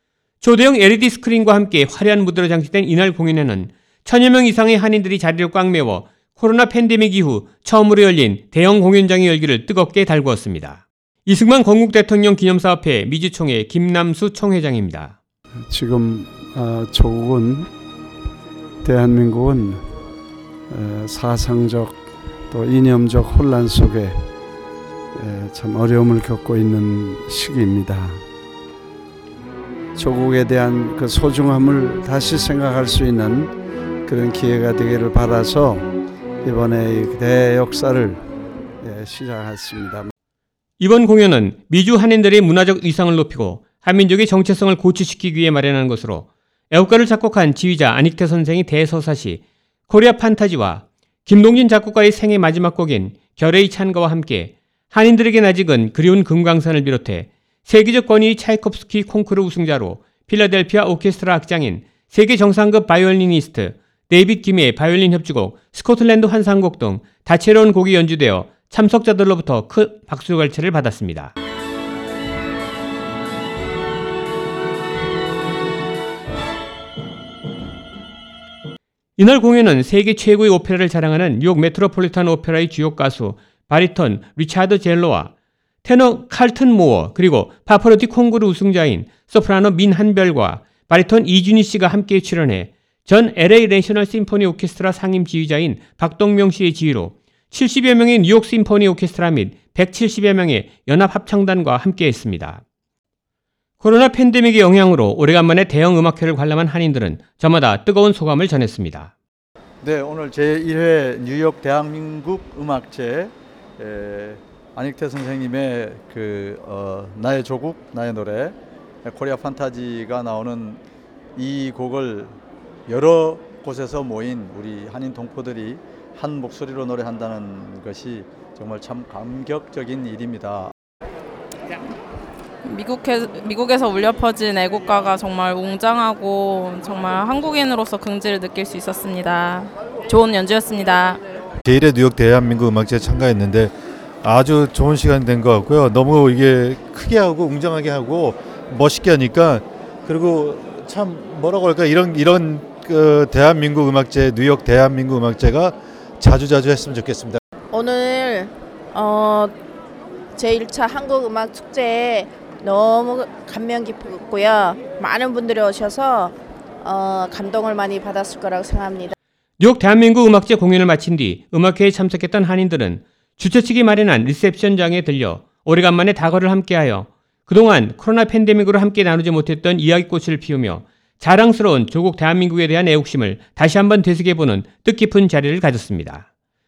초대형 LED 스크린과 함께 화려한 무대로 장식된 이날 공연에는 천여 명 이상의 한인들이 자리를 꽉 메워 코로나 팬데믹 이후 처음으로 열린 대형 공연장의 열기를 뜨겁게 달구었습니다. 이승만 건국 대통령 기념사업회 미주총회 김남수 총회장입니다. 지금 어, 조국은 대한민국은 에, 사상적 또 이념적 혼란 속에 에, 참 어려움을 겪고 있는 시기입니다. 조국에 대한 그 소중함을 다시 생각할 수 있는 그런 기회가 되기를 바라서 이번에 이 대역사를 예, 시작했습니다. 이번 공연은 미주 한인들의 문화적 위상을 높이고 한민족의 정체성을 고취시키기 위해 마련한 것으로 애국가를 작곡한 지휘자 안익태 선생이 대서사시 코리아 판타지와 김동진 작곡가의 생애 마지막 곡인 결의 찬가와 함께 한인들에게 아직은 그리운 금강산을 비롯해 세계적 권위 차이콥스키 콩쿠르 우승자로 필라델피아 오케스트라 악장인 세계 정상급 바이올리니스트 데이빗 김의 바이올린 협주곡 스코틀랜드 환상곡 등 다채로운 곡이 연주되어 참석자들로부터 큰 박수갈채를 받았습니다. 이날 공연은 세계 최고의 오페라를 자랑하는 뉴욕 메트로폴리탄 오페라의 주요 가수 바리톤 리차드 젤로와 테너 칼튼 모어 그리고 파퍼로티 콩구르 우승자인 소프라노 민한별과 바리톤 이준희 씨가 함께 출연해 전 LA 내셔널 심포니 오케스트라 상임 지휘자인 박동명 씨의 지휘로 70여 명의 뉴욕 심포니 오케스트라 및 170여 명의 연합 합창단과 함께 했습니다. 코로나 팬데믹의 영향으로 오래간만에 대형 음악회를 관람한 한인들은 저마다 뜨거운 소감을 전했습니다. 네, 오늘 제1회 뉴욕 대한민국 음악제 에, 안익태 선생님의 그 어, 나의 조국 나의 노래 코리아 판타지가 나오는 이 곡을 여러 곳에서 모인 우리 한인 동포들이 한 목소리로 노래한다는 것이 정말 참 감격적인 일입니다. 미국에, 미국에서 울려 퍼진 애국가가 정말 웅장하고 정말 한국인으로서 긍지를 느낄 수 있었습니다. 좋은 연주였습니다. 제1회 뉴욕 대한민국 음악제에 참가했는데 아주 좋은 시간이 된것 같고요. 너무 이게 크게 하고 웅장하게 하고 멋있게 하니까 그리고 참 뭐라고 할까 이런 이런 그 대한민국 음악제 뉴욕 대한민국 음악제가 자주 자주 했으면 좋겠습니다. 오늘 어, 제1차 한국음악 축제에 너무 감명 깊었고요. 많은 분들이 오셔서 어, 감동을 많이 받았을 거라고 생각합니다. 뉴욕 대한민국 음악제 공연을 마친 뒤 음악회에 참석했던 한인들은 주최 측이 마련한 리셉션장에 들려 오래간만에 다거를 함께하여 그동안 코로나 팬데믹으로 함께 나누지 못했던 이야기꽃을 피우며 자랑스러운 조국 대한민국에 대한 애국심을 다시 한번 되새겨보는 뜻깊은 자리를 가졌습니다.